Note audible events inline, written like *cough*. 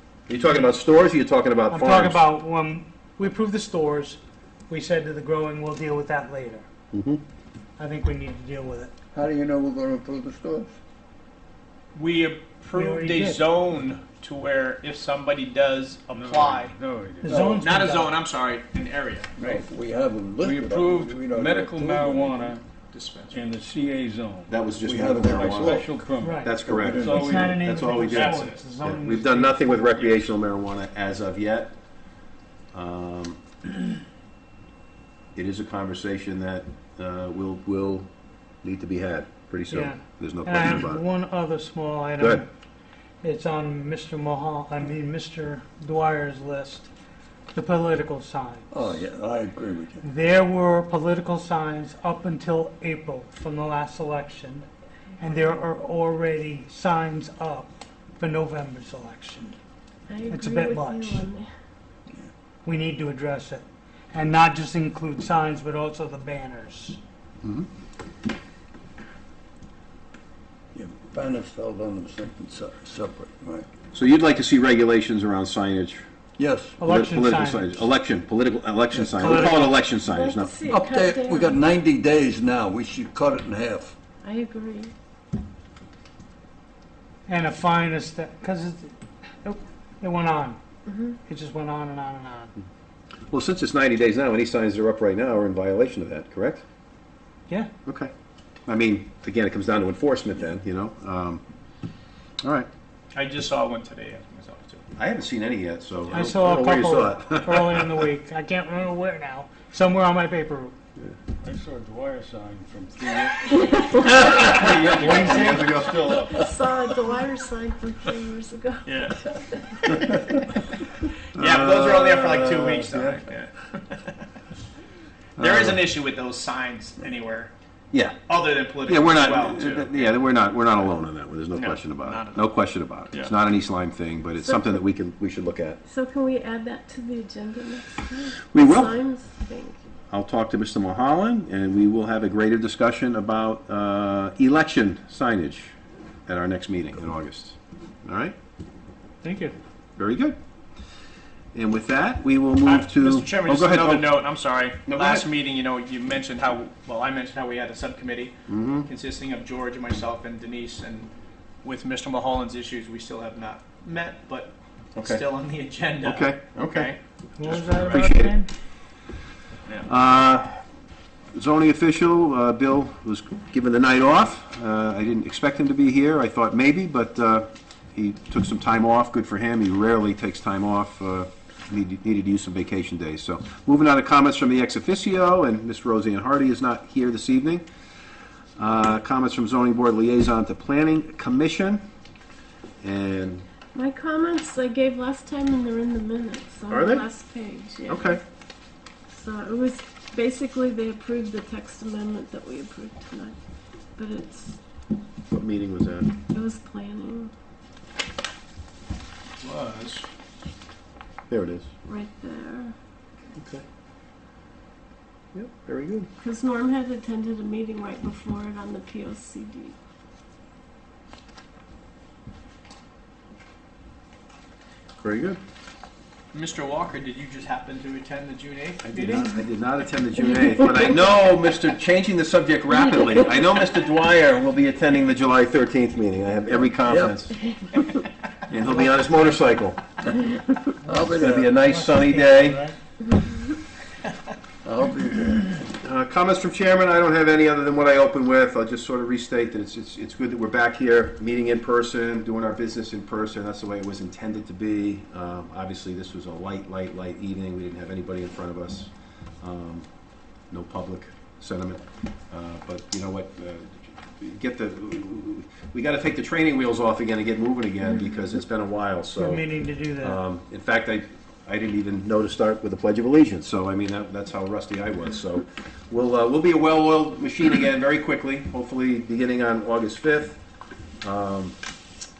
Are you talking about stores or you're talking about I'm farms? talking about when we approved the stores, we said to the growing, we'll deal with that later. Mhm. I think we need to deal with it. How do you know we're gonna approve the stores? We We already approved a did. zone to where if somebody does apply, No, The No, zone's not a been done. zone, I'm sorry, an area Right. We have them we listed. I mean, approved we don't medical approve them. marijuana dispensary. in the CA zone. That was just We have medical a marijuana. special permit. Right. That's correct. That's Yeah, all It's we not did. an That's all we individual did. zone, it's a zoning We've done nothing with recreational marijuana as of yet. Um, It is a conversation that uh, will, will need to be had pretty Yeah. soon. There's no And I question about have it. one other small item. Go ahead. It's on Mr. Mahal, I mean, Mr. Dwyer's list, the political signs. Oh, yeah, I agree with you. There were political signs up until April from the last election, and there are already signs up for November's election. I It's a agree bit with much. You on that. We need to address it, and not just include signs, but also the banners. Your banners fell down to something se- separate, right? So you'd like to see regulations around signage? Yes. polit- Election political signs. Election, political, election Yeah, signage. We call it political. election I'd like signage, to not see it Up cut there, we got down. 90 days now. We should cut it in half. I agree. And a fine is that, because it, it- it went on. It just went on and on and on. Well, since it's 90 days now, any signs that are up right now are in violation of that, correct? Yeah, Okay. I mean, again, it comes down to enforcement then, you know? Um, All right. I just saw one today after myself too. I haven't seen any yet, so. I saw a don't know where you couple *laughs* saw it. *laughs* early in the week. I can't remember where now. Somewhere on my paper route. I saw a Dwyer sign from three years three years ago, still uh, up. I saw the wire sign from three years ago. Yeah. *laughs* yeah, but those are only there for like two weeks though. right? Yeah. There is an issue with those signs anywhere Yeah, other than political. yeah, we're Well, not, too. yeah, we're not, we're not alone on that one, there's no No, question not about at it. No question about it. It's Yeah. not an East Lyme thing, but it's So- something that we can, we should look at. So can we add that to the agenda next time? We will. Signs thing. I'll talk to Mr. Mulholland, and we will have a greater discussion about uh, election signage at our next meeting in August. All right? Thank you. Very good. And with that, we will Uh, move to. Mr. Chairman, Oh, just go ahead. another Oh, note, I'm sorry. No, go Last ahead. meeting, you know, you mentioned how, well, I mentioned how we had a subcommittee Mm-hmm. consisting of George and myself and Denise, and with Mr. Mulholland's issues, we still have not met, but it's Okay. still on the agenda. Okay, okay. Okay? What was that about Appreciate it. again? Uh, Zoning official, uh, Bill was given the night off. Uh, I didn't expect him to be here. I thought maybe, but uh, he took some time off. Good for him. He rarely takes time off. uh, Needed needed to use some vacation days. So moving on to comments from the ex officio, and Miss Roseanne Hardy is not here this evening. Uh, Comments from zoning board liaison to planning commission. And, My comments I gave last time and they're in the minutes on Are the they? last page. Yeah. okay. So it was basically they approved the text amendment that we approved tonight, but it's What meeting was that? it was planning Was. There it is. right there Okay. Yep, very good. because Norm had attended a meeting right before it on the POCD. Very good. Mr. Walker, did you just happen to attend the June 8th I meeting? did not, I did not attend the *laughs* June 8th, but I know, Mr., changing the subject rapidly, I know Mr. Dwyer will be attending the July 13th meeting. I have every confidence. And he'll be on his motorcycle. I'll be It's going to be a there. nice sunny day. Right? I'll be there. Uh, Comments from chairman, I don't have any other than what I opened with. I'll just sort of restate that it's, it's, it's good that we're back here, meeting in person, doing our business in person. That's the way it was intended to be. Um, Obviously, this was a light, light, light evening. We didn't have anybody in front of us. Um, No public sentiment. Uh, But you know what? uh, Get the, we gotta take the training wheels off again and get moving again because it's been a while, so. We're meaning to do that. Um, In fact, I, I didn't even know to start with the Pledge of Allegiance, so I mean, that- that's how rusty I was. So we'll, uh, we'll be a well-oiled machine again very quickly, hopefully beginning on August 5th. Um,